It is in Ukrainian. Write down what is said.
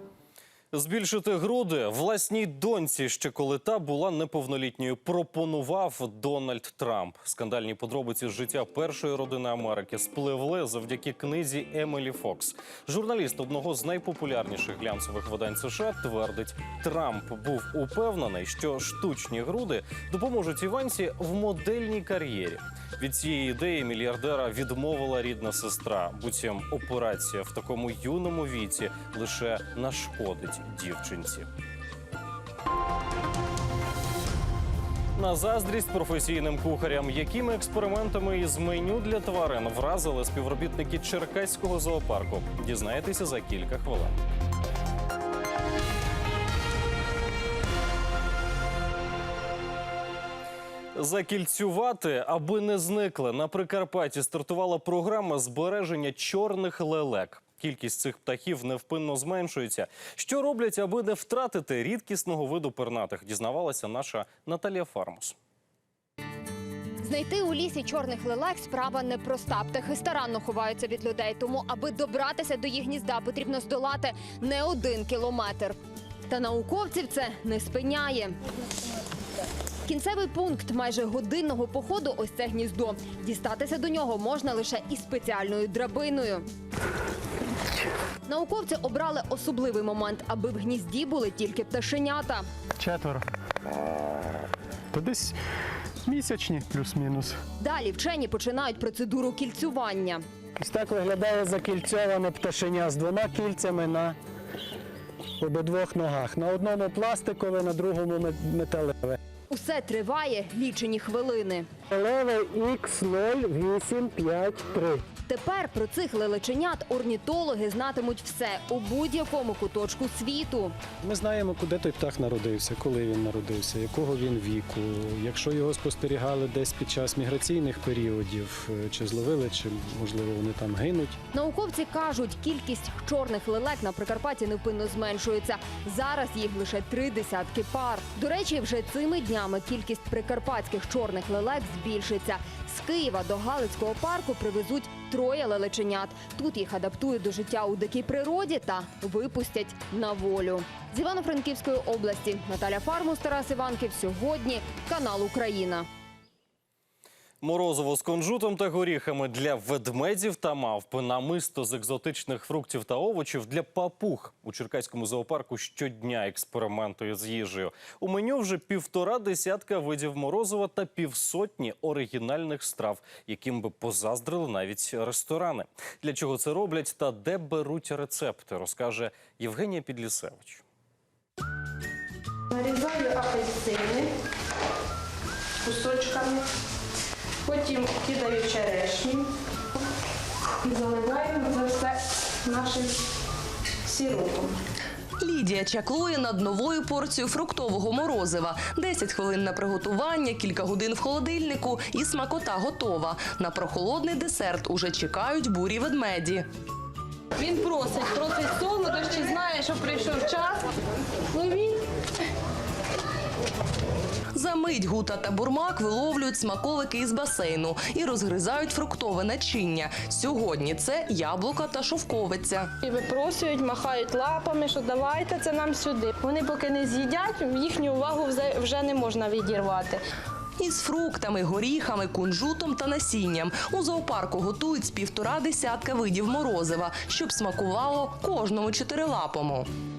Збільшити груди власній доньці, ще коли та була неповнолітньою, пропонував Дональд Трамп. Скандальні подробиці з життя першої родини Америки спливли завдяки книзі Емілі Фокс. Журналіст одного з найпопулярніших глянцевих видань США твердить, Трамп був упевнений, що штучні груди допоможуть Іванці в модельній кар'єрі. Від цієї ідеї мільярдера відмовила рідна сестра. Буцім операція в такому юному віці лише нашкодить дівчинці. На заздрість професійним кухарям, якими експериментами із меню для тварин вразили співробітники Черкаського зоопарку. Дізнаєтеся за кілька хвилин. Закільцювати, аби не зникли. На Прикарпатті стартувала програма збереження чорних лелек. Кількість цих птахів невпинно зменшується. Що роблять, аби не втратити рідкісного виду пернатих? Дізнавалася наша Наталія Фармус. Знайти у лісі чорних лелек справа непроста. Птахи старанно ховаються від людей, тому аби добратися до їх гнізда, потрібно здолати не один кілометр. Та науковців це не спиняє. Кінцевий пункт майже годинного походу ось це гніздо. Дістатися до нього можна лише із спеціальною драбиною. Науковці обрали особливий момент, аби в гнізді були тільки пташенята. Четверо. То десь місячні, плюс-мінус. Далі вчені починають процедуру кільцювання. Ось так виглядає закільцьоване пташеня з двома кільцями на обидвох ногах. На одному пластикове, на другому металеве. Усе триває лічені хвилини. Металеве X0853. Тепер про цих лелеченят орнітологи знатимуть все у будь-якому куточку світу. Ми знаємо, куди той птах народився, коли він народився, якого він віку. Якщо його спостерігали десь під час міграційних періодів, е, чи зловили, чи можливо вони там гинуть. Науковці кажуть, кількість чорних лелек на Прикарпатті невпинно зменшується. Зараз їх лише три десятки пар. До речі, вже цими днями кількість прикарпатських чорних лелек збільшиться. З Києва до Галицького парку привезуть троє лелеченят. Тут їх адаптують до життя у дикій природі та випустять на волю. З Івано-Франківської області Наталя Фармус, Тарас Іванків. Сьогодні канал Україна. Морозиво з кунжутом та горіхами для ведмедів та мавпи, намисто з екзотичних фруктів та овочів для папуг. У Черкаському зоопарку щодня експериментують з їжею. У меню вже півтора десятка видів морозива та півсотні оригінальних страв, яким би позаздрили навіть ресторани. Для чого це роблять та де беруть рецепти, розкаже Євгенія Підлісевич. Нарізаю апельсини кусочками, потім кидаю черешню і заливаю це все нашим сиропом. Лідія чаклує над новою порцією фруктового морозива. 10 хвилин на приготування, кілька годин в холодильнику і смакота готова. На прохолодний десерт уже чекають бурі ведмеді. Він просить, просить солодощі, знає, що прийшов час. За мить гута та бурмак виловлюють смаколики із басейну і розгризають фруктове начиння. Сьогодні це яблука та шовковиця. І випросюють, махають лапами, що давайте це нам сюди. Вони поки не з'їдять, їхню увагу вже не можна відірвати. Із фруктами, горіхами, кунжутом та насінням у зоопарку готують з півтора десятка видів морозива, щоб смакувало кожному чотирилапому.